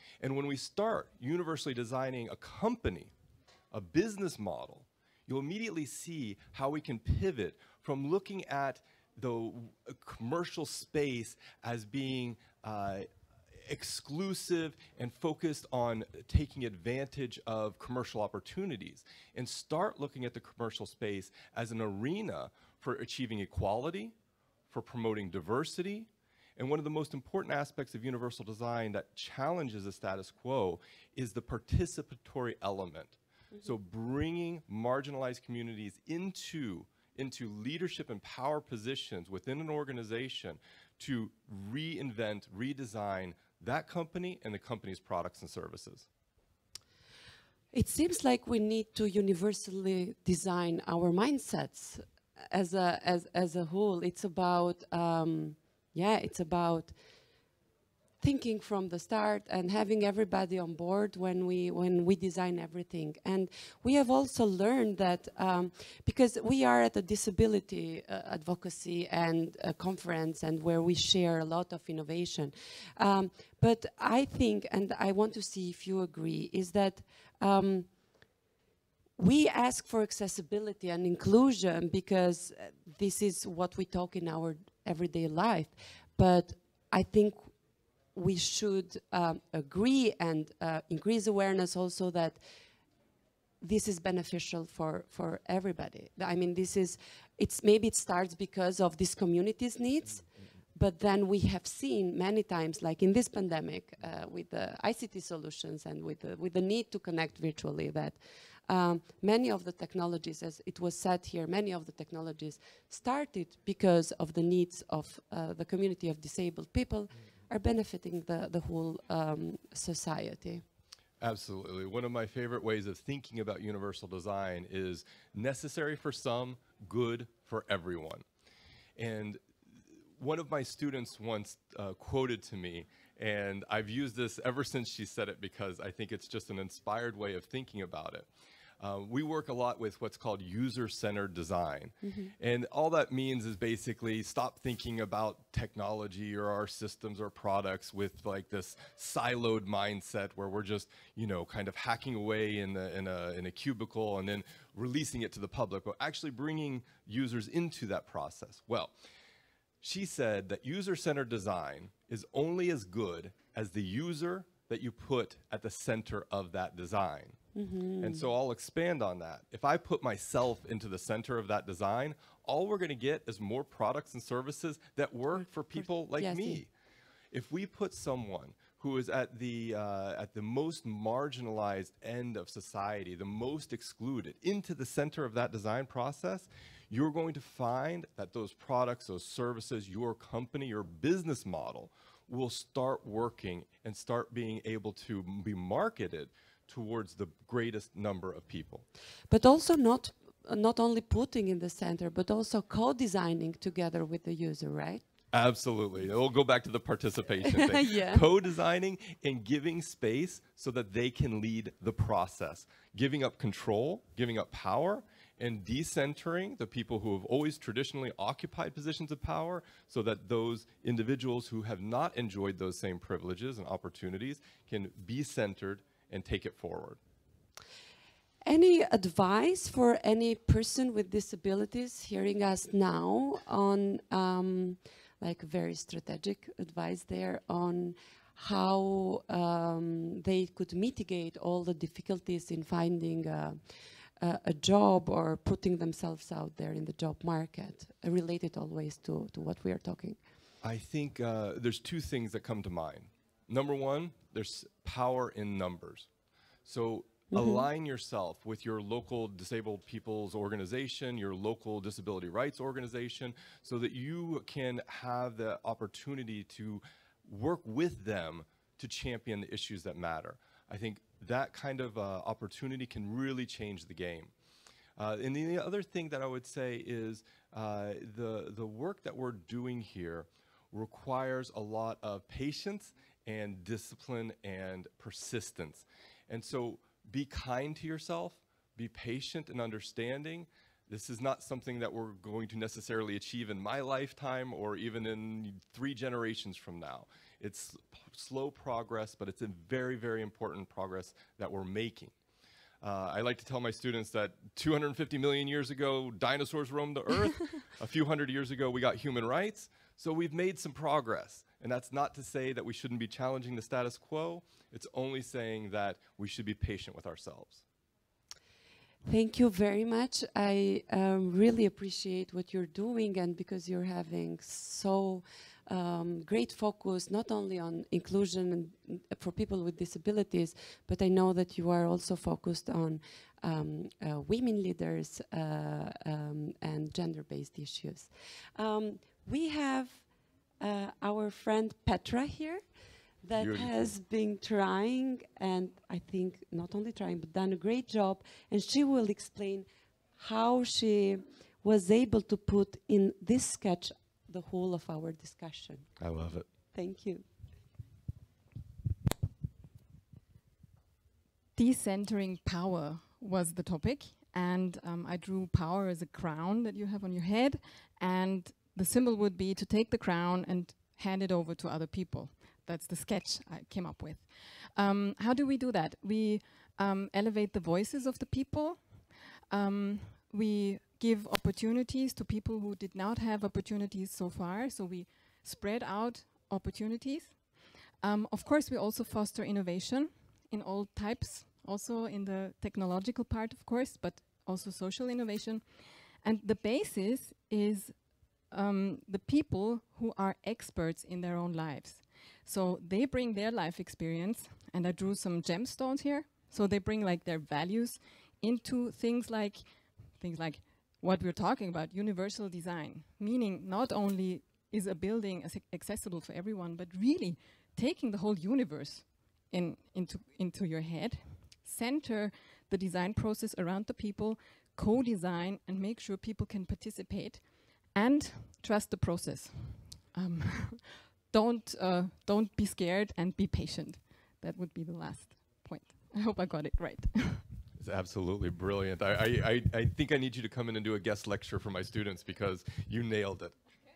And when we start universally designing a company, a business model, you'll immediately see how we can pivot from looking at the commercial space as being uh, exclusive and focused on taking advantage of commercial opportunities and start looking at the commercial space as an arena for achieving equality, for promoting diversity, and one of the most important aspects of universal design that challenges the status quo is the participatory element. Mm -hmm. So bringing marginalized communities into into leadership and power positions within an organization to reinvent, redesign that company and the company's products and services? It seems like we need to universally design our mindsets as a as as a whole. It's about um, yeah, it's about thinking from the start and having everybody on board when we when we design everything. And we have also learned that um, because we are at a disability uh, advocacy and conference and where we share a lot of innovation. Um, but I think, and I want to see if you agree, is that um, we ask for accessibility and inclusion because this is what we talk in our everyday life. But I think we should um, agree and uh, increase awareness also that this is beneficial for, for everybody. I mean, this is, it's maybe it starts because of this community's needs, but then we have seen many times, like in this pandemic, uh, with the ICT solutions and with the, with the need to connect virtually, that um, many of the technologies, as it was said here, many of the technologies started because of the needs of uh, the community of disabled people. Mm are benefiting the, the whole um, society. Absolutely. One of my favorite ways of thinking about universal design is necessary for some, good for everyone. And one of my students once uh, quoted to me, and I've used this ever since she said it because I think it's just an inspired way of thinking about it. Uh, we work a lot with what's called user-centered design. Mm-hmm. And all that means is basically stop thinking about technology or our systems or products with like this siloed mindset where we're just, you know, kind of hacking away in, the, in, a, in a cubicle and then releasing it to the public, but actually bringing users into that process. Well, she said that user-centered design is only as good as the user that you put at the center of that design. And so I'll expand on that. If I put myself into the center of that design, all we're going to get is more products and services that work for people like yes, me. If we put someone who is at the uh, at the most marginalized end of society, the most excluded, into the center of that design process, you're going to find that those products, those services, your company, your business model will start working and start being able to be marketed towards the greatest number of people. But also not uh, not only putting in the center, but also co-designing together with the user, right? Absolutely. We'll go back to the participation thing. Yeah. Co designing and giving space so that they can lead the process, giving up control, giving up power, and decentering the people who have always traditionally occupied positions of power so that those individuals who have not enjoyed those same privileges and opportunities can be centered and take it forward. Any advice for any person with disabilities hearing us now on um, like very strategic advice there on how um, they could mitigate all the difficulties in finding a, a, a job or putting themselves out there in the job market, related always to, to what we are talking. I think uh, there's two things that come to mind. Number one, there's power in numbers. So align yourself with your local disabled people's organization, your local disability rights organization, so that you can have the opportunity to work with them to champion the issues that matter. I think that kind of uh, opportunity can really change the game. Uh, and the other thing that I would say is uh, the, the work that we're doing here requires a lot of patience and discipline and persistence. And so be kind to yourself, be patient and understanding. This is not something that we're going to necessarily achieve in my lifetime or even in three generations from now. It's slow progress, but it's a very, very important progress that we're making. Uh, I like to tell my students that 250 million years ago, dinosaurs roamed the earth. a few hundred years ago, we got human rights. So we've made some progress. And that's not to say that we shouldn't be challenging the status quo. It's only saying that we should be patient with ourselves. Thank you very much. I um, really appreciate what you're doing, and because you're having so um, great focus not only on inclusion mm, for people with disabilities, but I know that you are also focused on um, uh, women leaders uh, um, and gender-based issues. We have uh, our friend Petra here that Beautiful. has been trying and I think not only trying but done a great job and she will explain how she was able to put in this sketch the whole of our discussion. I love it. Thank you. Decentering power was the topic, and um, I drew power as a crown that you have on your head, and the symbol would be to take the crown and hand it over to other people. That's the sketch I came up with. Um, how do we do that? We um, elevate the voices of the people. Um, we give opportunities to people who did not have opportunities so far. So we spread out opportunities. Um, of course, we also foster innovation in all types, also in the technological part, of course, but also social innovation. And the basis is um, the people who are experts in their own lives. So they bring their life experience, and I drew some gemstones here. So they bring like their values into things like things like what we're talking about, universal design, meaning not only is a building accessible for everyone, but really taking the whole universe in, into, into your head, center the design process around the people, co-design and make sure people can participate, and trust the process. Um, don't, uh, don't be scared and be patient. That would be the last point. I hope I got it right. It's absolutely brilliant. I, I, I, I think I need you to come in and do a guest lecture for my students because you nailed it.